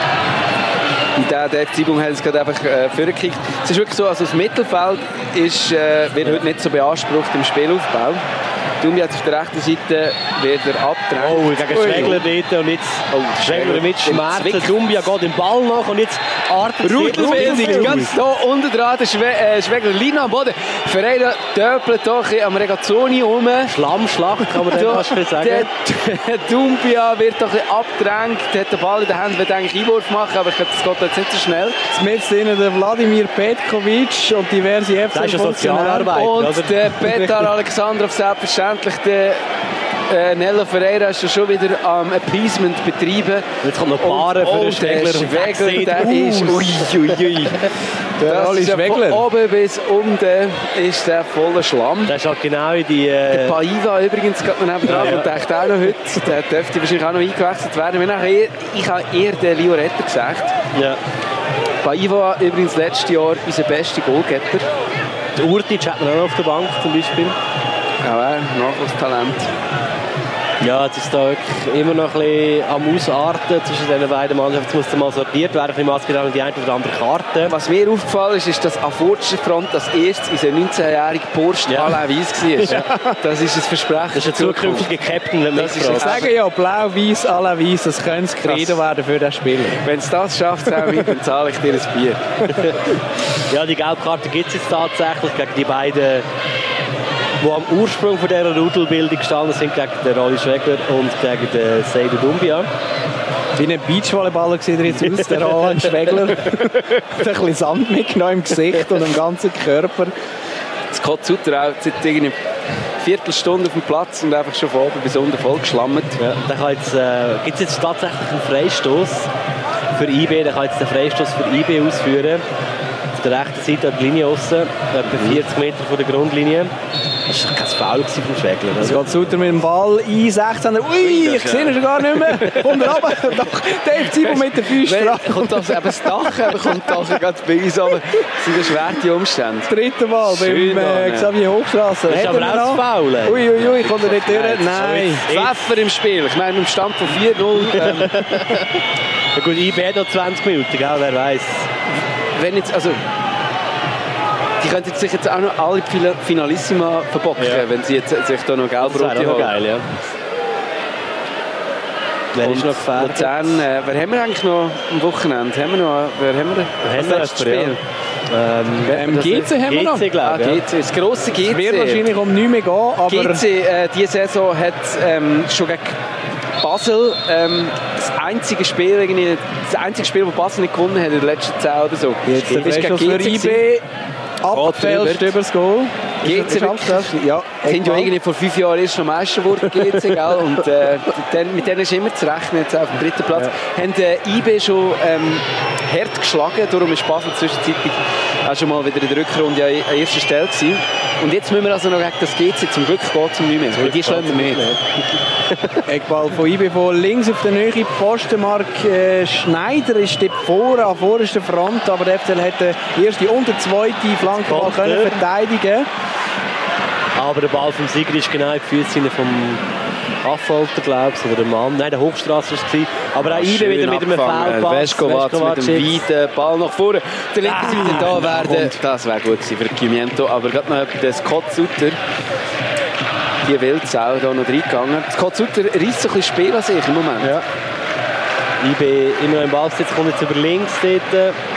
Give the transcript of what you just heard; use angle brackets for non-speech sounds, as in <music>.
Und der Dave Zibung hat es gerade einfach äh, vorgekickt. Es ist wirklich so, also das Mittelfeld ist, äh, wird heute nicht so beansprucht im Spielaufbau. Dumbi hat auf der rechten Seite wieder Oh, abgedrängt. gegen Schwegler dort und jetzt Oh, Schwegler mit Schmerzen. Dumbi geht den Ball nach und jetzt artet sich Rudelbildung, Rudelbildung. ganz da unten dran, der Schwe äh, Schwegler Lina am Boden. Ferreira döpelt hier ein bisschen am Regazzoni rum. Schlammschlacht kann man dem Ja, fast schon Der sagen. der Dumbia wird doch ein bisschen abgedrängt, hat den Ball in der Hand, will eigentlich Einwurf machen, aber ich glaube, das geht jetzt nicht so schnell. Jetzt mit drinnen der Wladimir Petkovic und diverse Das ist ja FC-Funktionäre. Sozialarbeit. Und oder? der Petar Alexandrov selbstverständlich, der äh, Nello Ferreira ist ja schon wieder am ehm, Appeasement betreiben. Jetzt kommt noch Und- Paaren für oh, den Schwegler. und Der Schwegler, der sieht ist... aus. Ui, ui, ui. Der Das Oli ist ja von Schwegler. oben bis unten ist der voller Schlamm. Der schaut genau in die... Äh, Paiva übrigens gerade neben dran Ja, ja. und denkt auch noch heute, der dürfte wahrscheinlich auch noch eingewechselt werden. Wir haben eher, ich habe eher den Lioretter gesagt. ja. Paiva übrigens letztes Jahr unser bester Goalgetter. Der Urtic hat man auch noch auf der Bank zum Beispiel. Auch er, Nachwuchstalent. Ja, jetzt ist da wirklich immer noch ein bisschen am Ausarten zwischen diesen beiden Mannschaften. Jetzt muss da mal sortiert werden, ein bisschen maßgedacht und die eine oder andere Karte. Was mir aufgefallen ist, ist, dass an vorderster Front das erste unser 19-jähriger Porsche Ja. Alain Weiss war. Das ist ein Versprechen. Das ist ein für die Zukunft. zukünftiger Captain, wenn man Das das ist Ich fragt. sage ja, blau-weiß, alle weiß, das könnte das Credo werden für den Spieler. Wenn es das schafft, <laughs> Sammy, dann zahle ich dir ein Bier. Ja, die gelbe Karte gibt es jetzt tatsächlich gegen die beiden, die am Ursprung von dieser Rudelbildung gestanden sind, gegen den Rolli Schwegler und gegen den Seidu Dumbia. Wie ein Beachvolleyballer sieht er jetzt aus, der Alan Schwegler. <laughs> Hat ein bisschen Sand mitgenommen im Gesicht und am ganzen Körper. Das Kot Sutter auch seit irgendwie Viertelstunde auf dem Platz und einfach schon von oben bis unten voll geschlammert. Ja, dann kann jetzt, äh, gibt es jetzt tatsächlich einen Freistoß für IB. Dann kann jetzt den Freistoß für IB ausführen. auf der rechten Seite an die Linie aussen, etwa 40 Meter von der Grundlinie. Das war kein Foul gewesen vom Schwegler. Es oder? geht Sutter mit dem Ball ein, 16 Ui, ich sehe ihn schon gar nicht mehr. Kommt er runter. <laughs> Doch, Dave Zibel mit den Füßen dran. Wenn- Kommt das eben das Dach, eben kommt das gerade bei uns, aber es sind ja schwerte Umstände. Dritte Mal Schön, beim äh, Arne. Xavier Hochstrasse. Das ist Hat er aber auch noch? das Foul. ey. Ui, ui, ui, kommt er nicht durch? Nein. Jetzt. Pfeffer im Spiel, ich meine, im Stand von 4-0. Ähm, Ja, gut, IB hat noch 20 Minuten, gell? wer weiß. wenn jetzt, also, die könnten sich jetzt auch noch alle Fila- Finalissima verbocken, Ja. wenn sie jetzt, sich da noch gelb Das wäre auch noch holen. geil, ja. Wer ist Und noch gefährdet? Luzern, äh, wer haben wir eigentlich noch am Wochenende? Haben wir noch, wer haben wir als Wir haben noch letztes Spiel? jemanden, Ähm, Ähm, Das GC haben wir noch. GC, glaub ich, ah, ja. GC, das grosse Es wird GC. wahrscheinlich um 9 mehr gehen, aber... GC, äh, diese Saison hat ähm, schon gegen Basel ähm, das einzige Spiel, irgendwie- das einzige Spiel, das Basel nicht gewonnen hat in den letzten 10 oder so. Jetzt Ist der gegen Freistoß für GC gewesen. IB. Abfälscht Abfälscht über das Goal. Geht's Ist- ist ihm- abgefälscht? Ja, sind ja irgendwie vor fünf Jahren erst schon Meister geworden, GC, gell? Und äh, dann, mit denen ist immer zu rechnen, jetzt auf dem dritten Platz. Haben äh, IB schon ähm, hart geschlagen, darum ist Basel zwischenzeitlich auch schon mal wieder in der Rückrunde an an erster Stelle gewesen. Und jetzt müssen wir also noch gegen das GC, zum Glück geht es um 9 mehr, weil die schlagen wir nicht. Eckball von IB von links auf der Nähe. Postenmark äh, Schneider ist dort vorne, an vorderster Front, aber der FCL hätte die erste und die zweite Flanke mal Kommt können er. verteidigen Aber der Ball vom Sieger ist genau in die Füße hinein vom Affolter, glaube ich, oder dem Mann. Nein, der Hochstrasse war es. Aber auch IB wieder mit einem eh, Fehlpass. Veskovac mit dem jetzt. weiten Ball nach vorne. Auf der linken Seite da werden. Hund. Das wäre gut gewesen für Gimiento. Aber gerade noch der Scott Sutter. Die Wildsau da noch reingegangen. Scott Sutter reisst so ein bisschen Spiel an sich im Moment. Ja. IB immer noch im Ballbesitz, kommt jetzt über links dort.